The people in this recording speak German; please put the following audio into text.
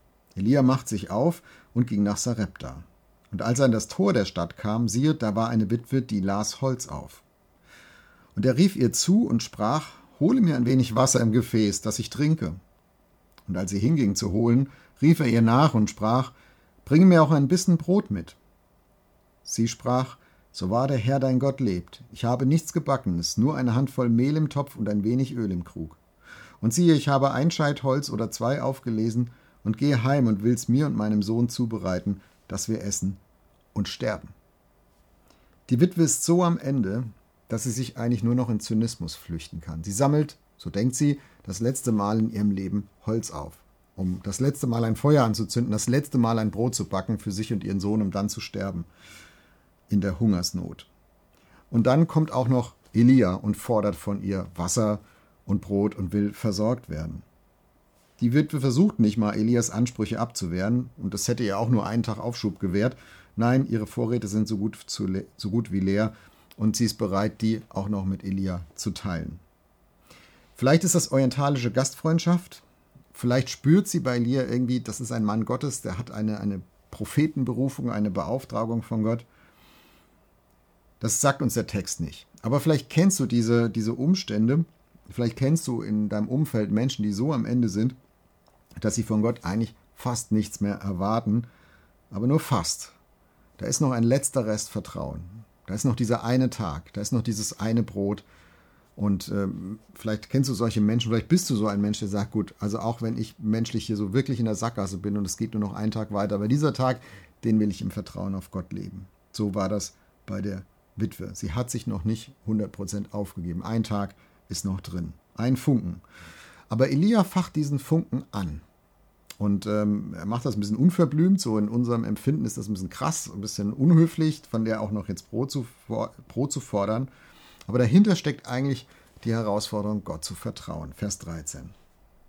Elia macht sich auf und ging nach Sarepta. Und als er an das Tor der Stadt kam, siehe, da war eine Witwe, die las Holz auf. Und er rief ihr zu und sprach, Hole mir ein wenig Wasser im Gefäß, dass ich trinke. Und als sie hinging zu holen, rief er ihr nach und sprach, Bringe mir auch ein Bissen Brot mit. Sie sprach, So wahr der Herr dein Gott lebt, ich habe nichts Gebackenes, nur eine Handvoll Mehl im Topf und ein wenig Öl im Krug. Und siehe, ich habe ein Scheit Holz oder zwei aufgelesen und gehe heim und will's mir und meinem Sohn zubereiten, dass wir essen und sterben. Die Witwe ist so am Ende, dass sie sich eigentlich nur noch in Zynismus flüchten kann. Sie sammelt, so denkt sie, das letzte Mal in ihrem Leben Holz auf. um das letzte Mal ein Feuer anzuzünden, das letzte Mal ein Brot zu backen für sich und ihren Sohn, um dann zu sterben in der Hungersnot. Und dann kommt auch noch Elia und fordert von ihr Wasser und Brot und will versorgt werden. Die Witwe versucht nicht mal, Elias Ansprüche abzuwehren, und das hätte ihr auch nur einen Tag Aufschub gewährt. Nein, ihre Vorräte sind so gut, zu, so gut wie leer, und sie ist bereit, die auch noch mit Elia zu teilen. Vielleicht ist das orientalische Gastfreundschaft. Vielleicht spürt sie bei Elia irgendwie, das ist ein Mann Gottes, der hat eine, eine Prophetenberufung, eine Beauftragung von Gott. Das sagt uns der Text nicht. Aber vielleicht kennst du diese, diese Umstände, vielleicht kennst du in deinem Umfeld Menschen, die so am Ende sind, dass sie von Gott eigentlich fast nichts mehr erwarten, aber nur fast. Da ist noch ein letzter Rest Vertrauen. Da ist noch dieser eine Tag, da ist noch dieses eine Brot, und ähm, vielleicht kennst du solche Menschen, vielleicht bist du so ein Mensch, der sagt, gut, also auch wenn ich menschlich hier so wirklich in der Sackgasse bin und es geht nur noch einen Tag weiter, aber dieser Tag, den will ich im Vertrauen auf Gott leben. So war das bei der Witwe. Sie hat sich noch nicht 100% aufgegeben. Ein Tag ist noch drin. Ein Funken. Aber Elia facht diesen Funken an. Und ähm, er macht das ein bisschen unverblümt, so in unserem Empfinden ist das ein bisschen krass, ein bisschen unhöflich, von der auch noch jetzt Brot zu, Brot zu fordern. Aber dahinter steckt eigentlich die Herausforderung, Gott zu vertrauen. Vers 13.